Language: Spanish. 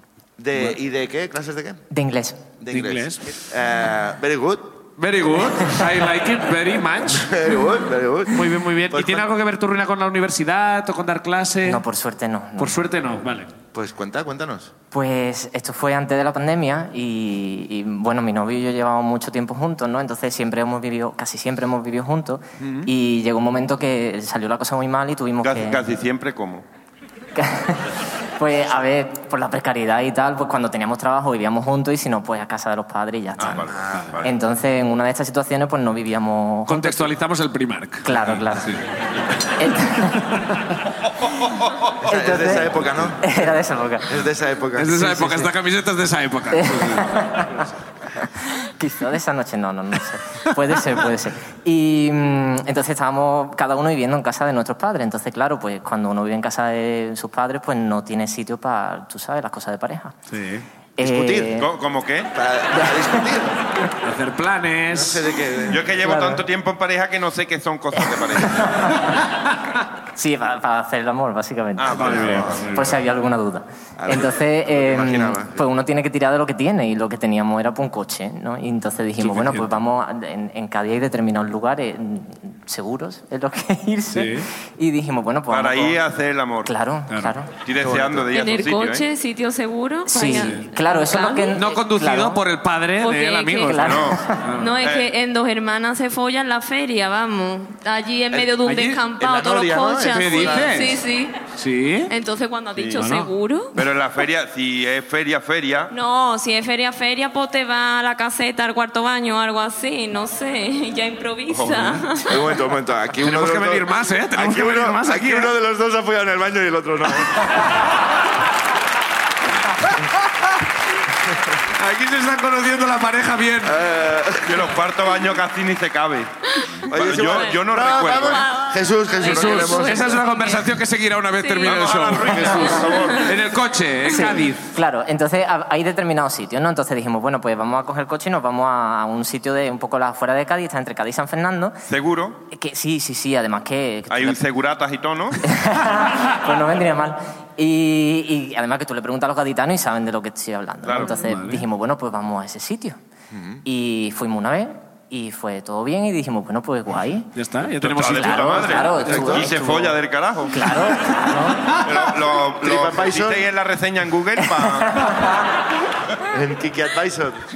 de, ¿Y de qué? ¿Clases de qué? de inglés. De De inglés. inglés. Eh, very good. Very good. I like it very much. Very good, very good. Muy bien, muy bien. Pues ¿Y tiene cuen- algo que ver tu ruina con la universidad o con dar clase? No, por suerte no. no. Por suerte no, vale. Pues cuenta, cuéntanos. Pues esto fue antes de la pandemia y, y, bueno, mi novio y yo llevamos mucho tiempo juntos, ¿no? Entonces siempre hemos vivido, casi siempre hemos vivido juntos y llegó un momento que salió la cosa muy mal y tuvimos Casi, que... casi siempre como. Pues a ver, por la precariedad y tal, pues cuando teníamos trabajo vivíamos juntos y si no, pues a casa de los padres y ya está. Ah, vale, vale, vale. Entonces en una de estas situaciones pues no vivíamos... Contextualizamos el Primark. Claro, claro. Sí. O sea, es de Entonces- esa época, ¿no? Era de esa época. Es de esa época. Es de esa época, sí. esta camiseta es de esa época. Quizá de esa noche, no, no, no sé. Puede ser, puede ser. Y mm, entonces estábamos cada uno viviendo en casa de nuestros padres. Entonces, claro, pues cuando uno vive en casa de sus padres, pues no tiene sitio para, tú sabes, las cosas de pareja. Sí. Discutir. Eh, ¿Cómo, cómo qué? Para, para discutir. Hacer No sé planes. de qué. Yo es que llevo Claro. tanto tiempo en pareja que no sé qué son cosas de pareja. sí, para, para hacer el amor, básicamente. Ah, vale, vale, vale. Pues, Por si había alguna duda. Entonces, eh, imaginaba. pues uno tiene que tirar de lo que tiene y lo que teníamos era pues, un coche, ¿no? Y entonces dijimos, bueno, pues vamos, a- en, en Cádiz hay determinados lugares mm, seguros en los que irse. Sí. Y dijimos, bueno, pues... Para vamos ir con- a hacer el amor. Claro, Claro. claro. Estoy deseando de ir a En esos el sitios, coche, ¿eh? sitio seguro. Sí, vaya. claro, eso es lo que... No conducido claro. por el padre Porque del es amigo. que- Claro. No. No, es Eh. que en dos hermanas se follan la feria, vamos. Allí en medio de un allí, en descampado, la todos Noria, ¿no? los coches. ¿Qué así. dices? Sí, sí. Sí. Entonces, cuando has dicho Bueno. seguro. Pero en la feria, si es feria, feria. No, si es feria, feria, pues te va a la caseta, al cuarto baño, algo así, no sé, ya improvisa. Un momento, un momento. Aquí uno Tenemos de que los venir dos- más, ¿eh? Tenemos aquí que venir uno- más aquí, Aquí ¿eh? uno de los dos ha follado en el baño y el otro no. Aquí se está conociendo la pareja bien. Eh, Yo los cuartos baños casi ni se cabe. Oye, sí, yo, bueno. Ah, yo no, recuerdo. ¿eh? vamos. Jesús, Jesús, no Jesús, queremos- esa es una conversación que seguirá una vez Sí. termine el Vamos show. a la ruina, Jesús. por favor. En el coche, en Cádiz. Claro, entonces ha- hay determinados sitios, ¿no? Entonces dijimos, bueno, pues vamos a coger coche y nos vamos a, a un sitio de un poco la afuera de Cádiz, está entre Cádiz y San Fernando. Seguro. Que, sí, sí, sí, además que... que tú Hay le- un seguratas y todo, ¿no? pues no vendría mal. Y, y además que tú le preguntas a los gaditanos y saben de lo que estoy hablando. ¿no? Claro. Entonces dijimos, bueno, pues vamos a ese sitio. Y fuimos una vez y fue todo bien y dijimos, bueno, pues guay. Ya está, ya tenemos Está de isla. puta madre. claro, estuvo- y se estuvo- folla del carajo. Claro, claro. Lo, lo, lo TripAdvisor. pusisteis en la reseña en Google para... En Kiki Advisor.